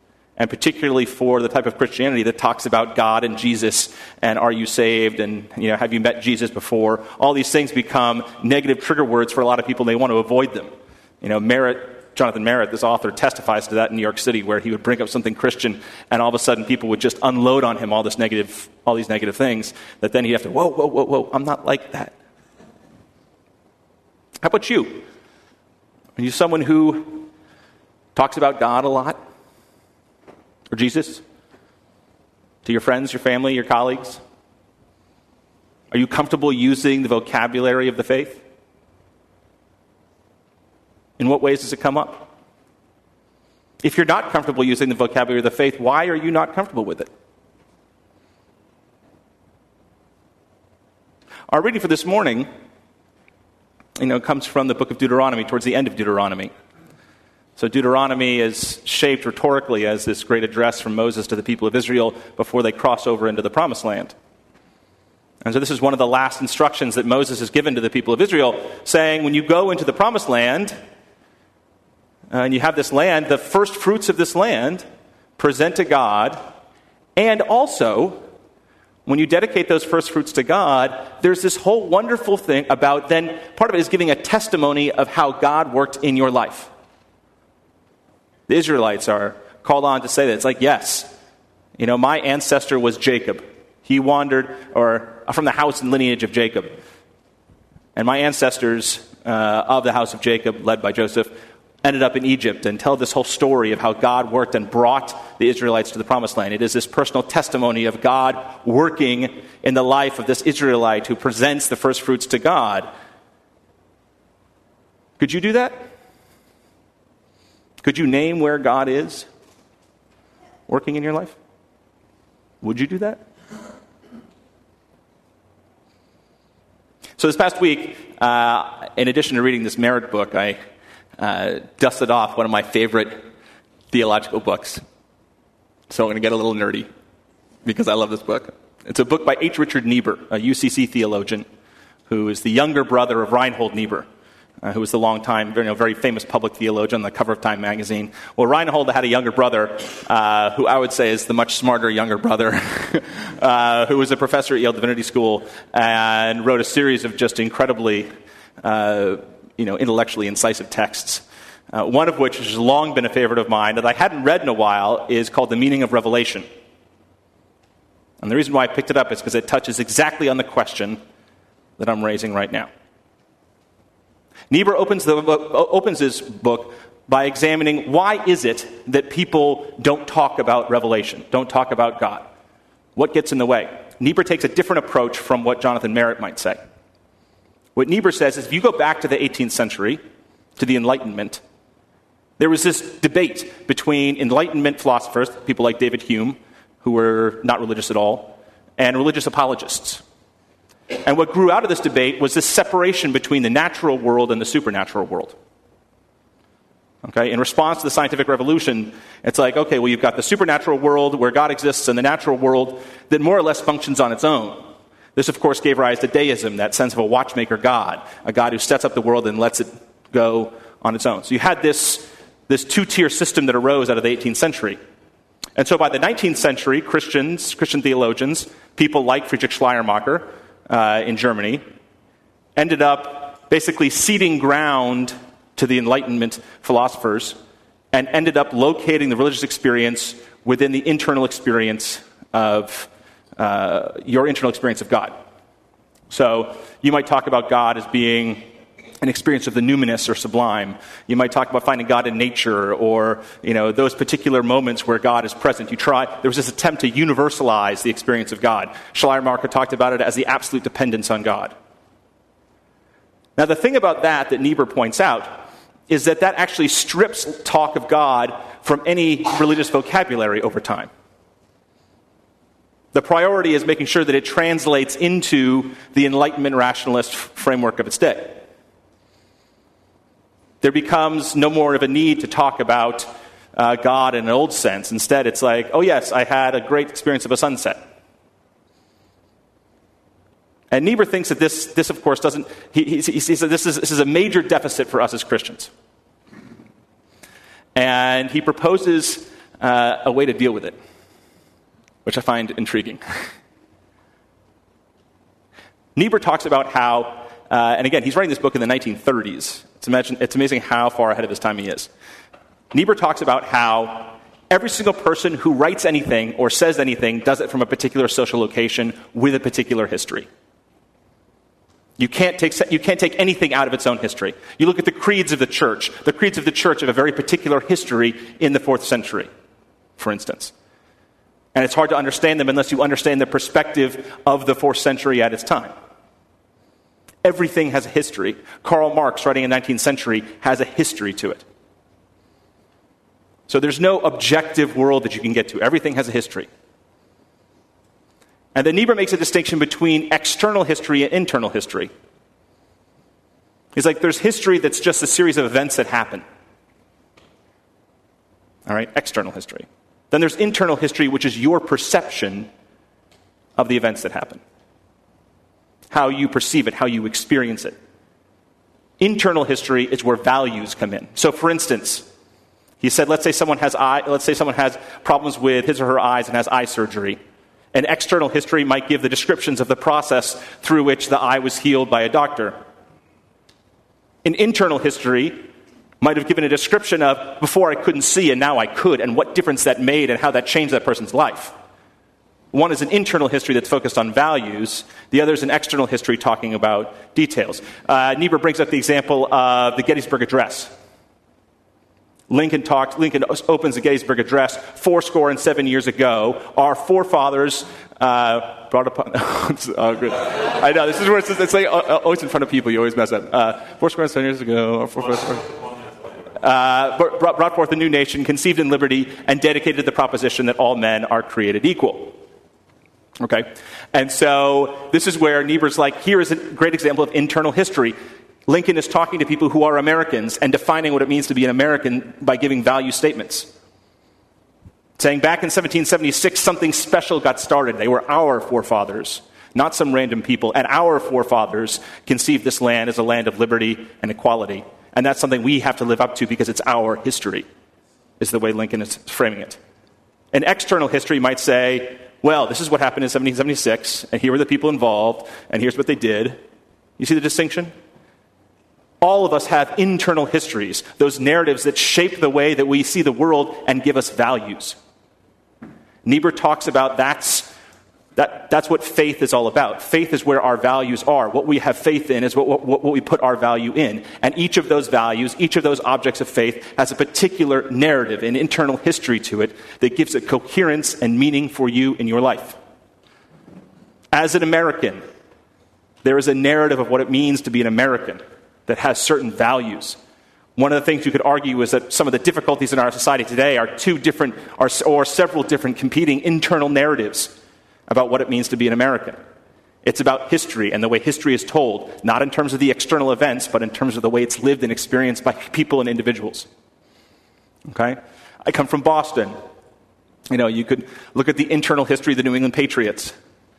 and particularly for the type of Christianity that talks about God and Jesus and are you saved and you know have you met Jesus before? All these things become negative trigger words for a lot of people. And they want to avoid them. You know Merritt Jonathan Merritt this author testifies to that in New York City where he would bring up something Christian and all of a sudden people would just unload on him all this negative all these negative things that then he'd have to whoa whoa whoa whoa I'm not like that. How about you? Are you someone who talks about God a lot or Jesus? To your friends, your family, your colleagues? Are you comfortable using the vocabulary of the faith? In what ways does it come up? If you're not comfortable using the vocabulary of the faith, why are you not comfortable with it? Our reading for this morning, you know, comes from the book of Deuteronomy, towards the end of Deuteronomy. So Deuteronomy is shaped rhetorically as this great address from Moses to the people of Israel before they cross over into the promised land. And so this is one of the last instructions that Moses has given to the people of Israel, saying, when you go into the promised land, uh, and you have this land, the first fruits of this land present to God, and also, when you dedicate those first fruits to God, there's this whole wonderful thing about then, part of it is giving a testimony of how God worked in your life. The Israelites are called on to say that. It's like, yes, you know, my ancestor was Jacob. He wandered, or from the house and lineage of Jacob. And my ancestors uh, of the house of Jacob, led by Joseph, ended up in Egypt and tell this whole story of how God worked and brought the Israelites to the promised land. It is this personal testimony of God working in the life of this Israelite who presents the first fruits to God. Could you do that? Could you name where God is working in your life? Would you do that? So, this past week, uh, in addition to reading this Merritt book, I uh, dusted off one of my favorite theological books. So, I'm going to get a little nerdy because I love this book. It's a book by H. Richard Niebuhr, a UCC theologian who is the younger brother of Reinhold Niebuhr uh, who was the long-time, you know, very famous public theologian on the cover of Time magazine. Well, Reinhold had a younger brother, uh, who I would say is the much smarter younger brother, uh, who was a professor at Yale Divinity School and wrote a series of just incredibly, uh, you know, intellectually incisive texts. Uh, one of which has long been a favorite of mine that I hadn't read in a while is called The Meaning of Revelation. And the reason why I picked it up is because it touches exactly on the question that I'm raising right now. Niebuhr opens, the, opens his book by examining why is it that people don't talk about Revelation, don't talk about God? What gets in the way? Niebuhr takes a different approach from what Jonathan Merritt might say. What Niebuhr says is if you go back to the 18th century, to the Enlightenment, there was this debate between Enlightenment philosophers, people like David Hume, who were not religious at all, and religious apologists. And what grew out of this debate was this separation between the natural world and the supernatural world. Okay? In response to the scientific revolution, it's like, okay, well, you've got the supernatural world where God exists and the natural world that more or less functions on its own. This, of course, gave rise to deism, that sense of a watchmaker God, a God who sets up the world and lets it go on its own. So you had this, this two tier system that arose out of the 18th century. And so by the 19th century, Christians, Christian theologians, people like Friedrich Schleiermacher, uh, in Germany, ended up basically ceding ground to the Enlightenment philosophers and ended up locating the religious experience within the internal experience of uh, your internal experience of God. So you might talk about God as being an experience of the numinous or sublime. You might talk about finding God in nature or, you know, those particular moments where God is present. You try, there was this attempt to universalize the experience of God. Schleiermacher talked about it as the absolute dependence on God. Now, the thing about that that Niebuhr points out is that that actually strips talk of God from any religious vocabulary over time. The priority is making sure that it translates into the Enlightenment rationalist framework of its day there becomes no more of a need to talk about uh, God in an old sense. Instead, it's like, oh, yes, I had a great experience of a sunset. And Niebuhr thinks that this, this of course, doesn't, he, he, he says that this is, this is a major deficit for us as Christians. And he proposes uh, a way to deal with it, which I find intriguing. Niebuhr talks about how uh, and again, he's writing this book in the 1930s. It's, imagine, it's amazing how far ahead of his time he is. Niebuhr talks about how every single person who writes anything or says anything does it from a particular social location with a particular history. You can't, take, you can't take anything out of its own history. You look at the creeds of the church. The creeds of the church have a very particular history in the fourth century, for instance. And it's hard to understand them unless you understand the perspective of the fourth century at its time. Everything has a history. Karl Marx, writing in the 19th century, has a history to it. So there's no objective world that you can get to. Everything has a history. And then Niebuhr makes a distinction between external history and internal history. He's like, there's history that's just a series of events that happen. All right, external history. Then there's internal history, which is your perception of the events that happen how you perceive it, how you experience it. Internal history is where values come in. So, for instance, he said, let's say someone has eye, let's say someone has problems with his or her eyes and has eye surgery. An external history might give the descriptions of the process through which the eye was healed by a doctor. An internal history might have given a description of before I couldn't see and now I could, and what difference that made and how that changed that person's life. One is an internal history that's focused on values. The other is an external history talking about details. Uh, Niebuhr brings up the example of the Gettysburg Address. Lincoln talked, Lincoln opens the Gettysburg Address four score and seven years ago. Our forefathers uh, brought upon. oh, I know, this is where it's, it's like uh, uh, always in front of people, you always mess up. Uh, four score and seven years ago, our forefathers. Uh, brought, brought forth a new nation, conceived in liberty, and dedicated the proposition that all men are created equal. Okay? And so this is where Niebuhr's like, here is a great example of internal history. Lincoln is talking to people who are Americans and defining what it means to be an American by giving value statements. Saying back in 1776, something special got started. They were our forefathers, not some random people. And our forefathers conceived this land as a land of liberty and equality. And that's something we have to live up to because it's our history, is the way Lincoln is framing it. An external history might say, well, this is what happened in 1776, and here were the people involved, and here's what they did. You see the distinction? All of us have internal histories, those narratives that shape the way that we see the world and give us values. Niebuhr talks about that's that, that's what faith is all about. Faith is where our values are. What we have faith in is what, what, what, we put our value in. And each of those values, each of those objects of faith, has a particular narrative, an internal history to it that gives it coherence and meaning for you in your life. As an American, there is a narrative of what it means to be an American that has certain values. One of the things you could argue is that some of the difficulties in our society today are two different, or several different competing internal narratives about what it means to be an American. It's about history and the way history is told, not in terms of the external events, but in terms of the way it's lived and experienced by people and individuals. Okay? I come from Boston. You know, you could look at the internal history of the New England Patriots,